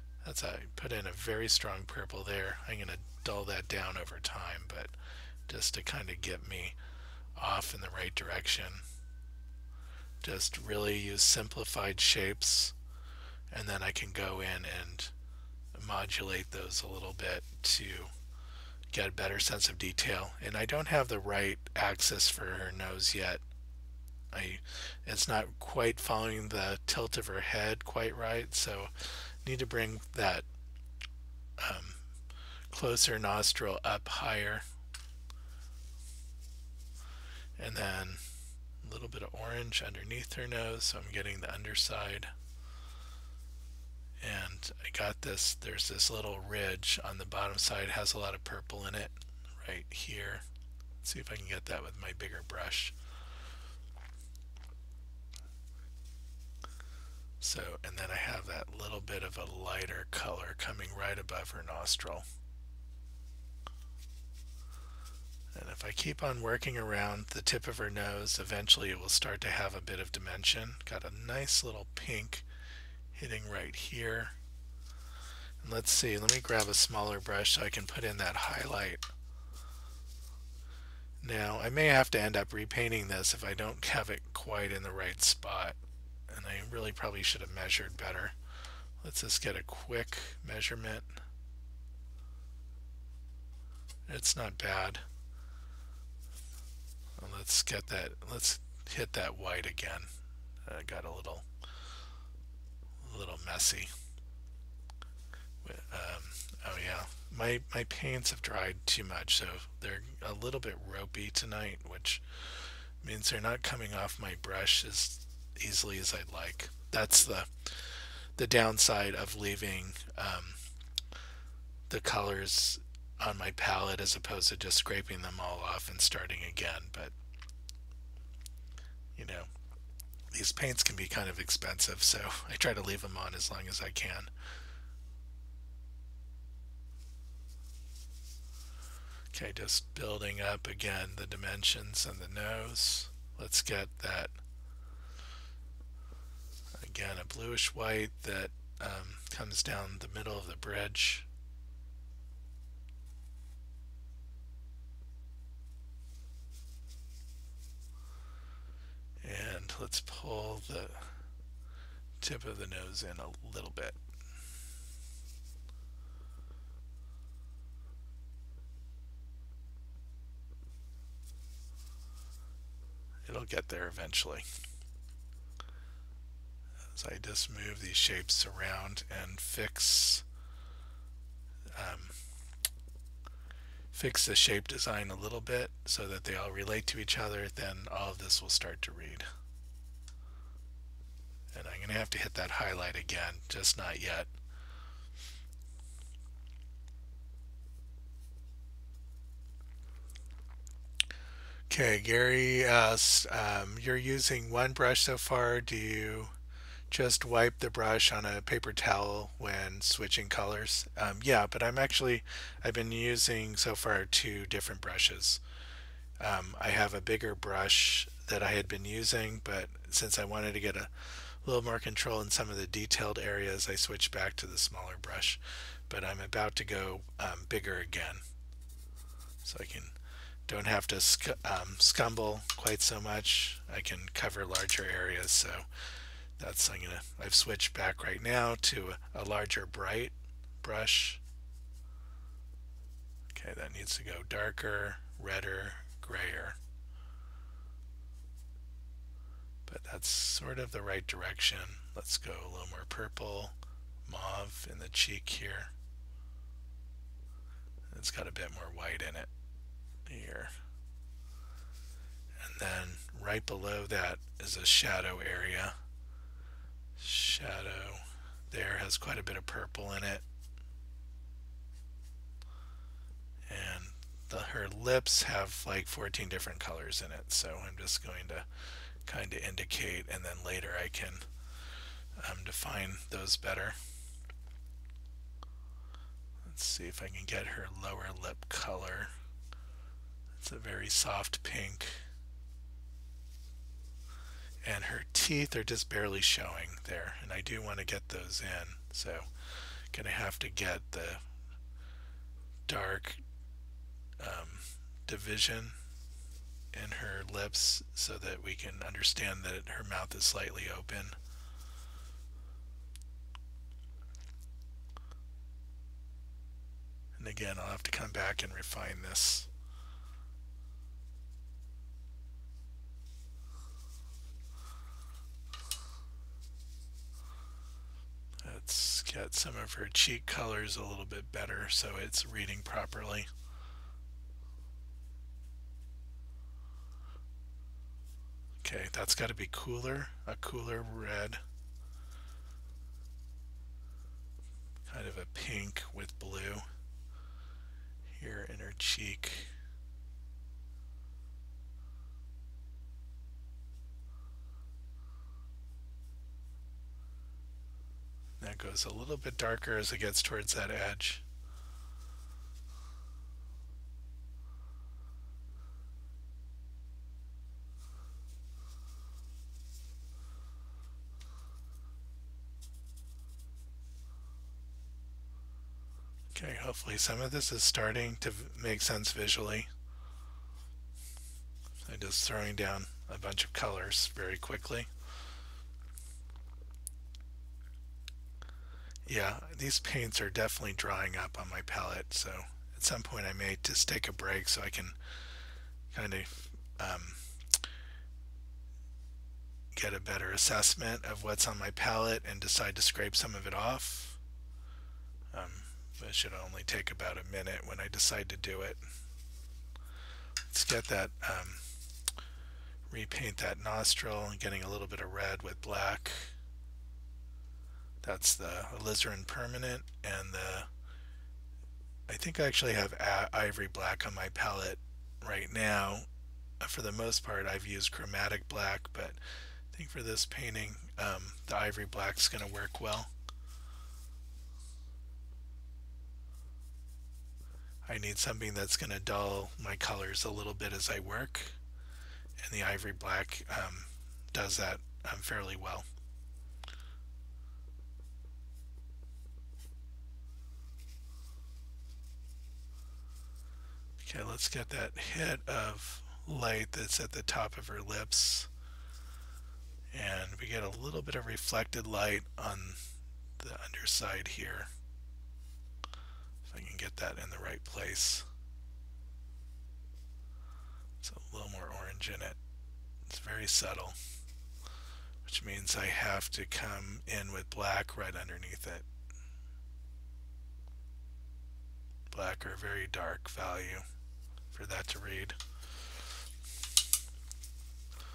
That's I put in a very strong purple there. I'm going to dull that down over time, but just to kind of get me off in the right direction. Just really use simplified shapes and then I can go in and modulate those a little bit to get a better sense of detail. And I don't have the right axis for her nose yet. I, it's not quite following the tilt of her head quite right, so need to bring that um, closer nostril up higher. And then a little bit of orange underneath her nose, so I'm getting the underside. And I got this there's this little ridge on the bottom side has a lot of purple in it right here. Let's see if I can get that with my bigger brush so and then I have that little bit of a lighter color coming right above her nostril and if I keep on working around the tip of her nose eventually it will start to have a bit of dimension got a nice little pink hitting right here. And let's see, let me grab a smaller brush so I can put in that highlight. Now, I may have to end up repainting this if I don't have it quite in the right spot. And I really probably should have measured better. Let's just get a quick measurement. It's not bad. Let's get that, let's hit that white again. I got a little a little messy. Um, oh yeah, my my paints have dried too much, so they're a little bit ropey tonight, which means they're not coming off my brush as easily as I'd like. That's the the downside of leaving um, the colors on my palette as opposed to just scraping them all off and starting again. But you know, these paints can be kind of expensive, so I try to leave them on as long as I can. Okay, just building up again the dimensions and the nose. Let's get that, again, a bluish white that um, comes down the middle of the bridge. And let's pull the tip of the nose in a little bit. It'll get there eventually. As I just move these shapes around and fix um, fix the shape design a little bit so that they all relate to each other, then all of this will start to read. And I'm going to have to hit that highlight again, just not yet. Okay, Gary um, you're using one brush so far. Do you just wipe the brush on a paper towel when switching colors. Um, yeah, but I'm actually, I've been using so far two different brushes. Um, I have a bigger brush that I had been using, but since I wanted to get a little more control in some of the detailed areas, I switched back to the smaller brush. But I'm about to go um, bigger again. So I can don't have to sc um, scumble quite so much. I can cover larger areas. So that's I'm gonna I've switched back right now to a larger bright brush. Okay that needs to go darker redder grayer. But that's sort of the right direction. Let's go a little more purple mauve in the cheek here. It's got a bit more white in it here. And then right below that is a shadow area shadow. There has quite a bit of purple in it. And the, her lips have like 14 different colors in it so I'm just going to kind of indicate and then later I can um, define those better. Let's see if I can get her lower lip color. It's a very soft pink and her teeth are just barely showing there and I do want to get those in so gonna have to get the dark um, division in her lips so that we can understand that her mouth is slightly open. And again, I'll have to come back and refine this. Let's get some of her cheek colors a little bit better so it's reading properly. Okay, that's got to be cooler, a cooler red. Kind of a pink with blue here in her cheek. That goes a little bit darker as it gets towards that edge. Okay, hopefully some of this is starting to make sense visually. I'm just throwing down a bunch of colors very quickly. Yeah, these paints are definitely drying up on my palette, so at some point I may just take a break so I can kind of um, get a better assessment of what's on my palette and decide to scrape some of it off. Um, it should only take about a minute when I decide to do it. Let's get that, um, repaint that nostril, getting a little bit of red with black. That's the alizarin permanent and the I think I actually have ivory black on my palette right now. Uh, for the most part I've used chromatic black but I think for this painting um, the ivory black is going to work well. I need something that's going to dull my colors a little bit as I work and the ivory black um, does that um, fairly well. Okay, let's get that hit of light that's at the top of her lips. And we get a little bit of reflected light on the underside here. If I can get that in the right place. It's a little more orange in it. It's very subtle, which means I have to come in with black right underneath it. Black or very dark value for that to read.